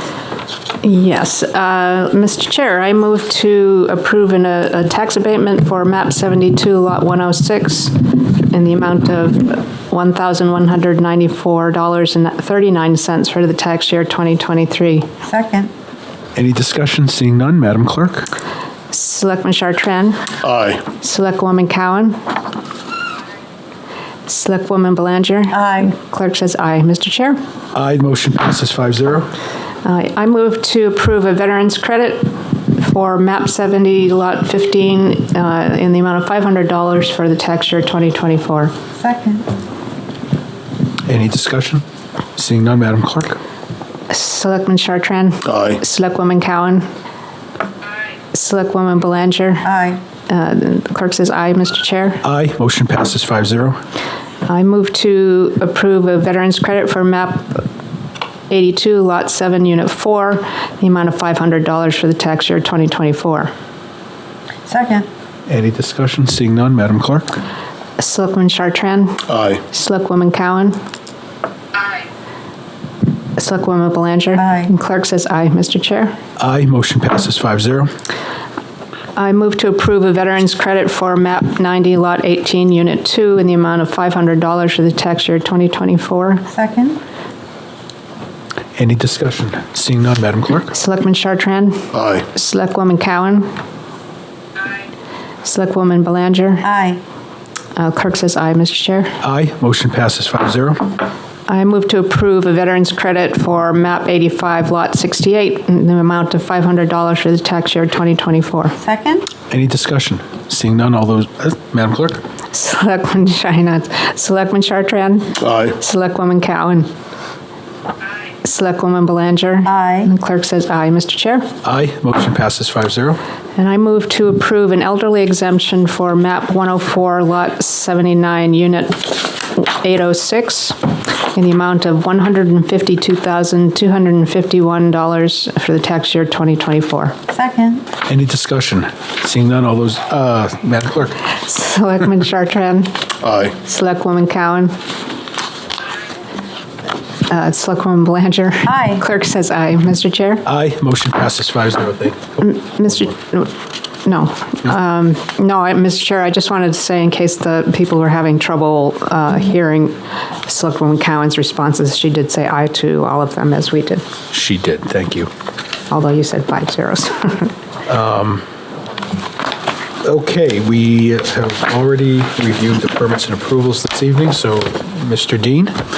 Yes, uh, Mr. Chair, I move to approve an, uh, a tax abatement for MAP 72, Lot 106, in the amount of $1,194.39 for the tax year 2023. Second. Any discussion? Seeing none, Madam Clerk? Selectman Chartran? Aye. Selectwoman Cowan? Selectwoman Belanger? Aye. Clerk says aye. Mr. Chair? Aye, the motion passes 5-0. Uh, I move to approve a veteran's credit for MAP 70, Lot 15, uh, in the amount of $500 for the tax year 2024. Second. Any discussion? Seeing none, Madam Clerk? Selectman Chartran? Aye. Selectwoman Cowan? Selectwoman Belanger? Aye. Uh, the Clerk says aye, Mr. Chair. Aye, motion passes 5-0. I move to approve a veteran's credit for MAP 82, Lot 7, Unit 4, the amount of $500 for the tax year 2024. Second. Any discussion? Seeing none, Madam Clerk? Selectman Chartran? Aye. Selectwoman Cowan? Aye. Selectwoman Belanger? Aye. And clerk says aye, Mr. Chair. Aye, motion passes 5-0. I move to approve a veteran's credit for MAP 90, Lot 18, Unit 2, in the amount of $500 for the tax year 2024. Second. Any discussion? Seeing none, Madam Clerk? Selectman Chartran? Aye. Selectwoman Cowan? Aye. Selectwoman Belanger? Aye. Uh, Clerk says aye, Mr. Chair. Aye, motion passes 5-0. I move to approve a veteran's credit for MAP 85, Lot 68, in the amount of $500 for the tax year 2024. Second. Any discussion? Seeing none, all those, uh, Madam Clerk? Selectman Sheinert, Selectman Chartran, Aye. Selectwoman Cowan, Selectwoman Belanger. Aye. And the clerk says aye, Mr. Chair. Aye, motion passes 5-0. And I move to approve an elderly exemption for MAP 104, Lot 79, Unit 806, in the amount of $152,251 for the tax year 2024. Second. Any discussion? Seeing none, all those, uh, Madam Clerk? Selectman Chartran, Aye. Selectwoman Cowan. Uh, Selectwoman Belanger. Aye. Clerk says aye. Mr. Chair? Aye, motion passes 5-0. Thank- Mr., no, Um, no, I- Mr. Chair, I just wanted to say, in case the people were having trouble uh, hearing Selectwoman Cowan's responses, she did say aye to all of them, as we did, Oh, She did, thank you. although you said five zeros. Okay, we have already reviewed the permits and approvals this evening, so, Mr. Dean?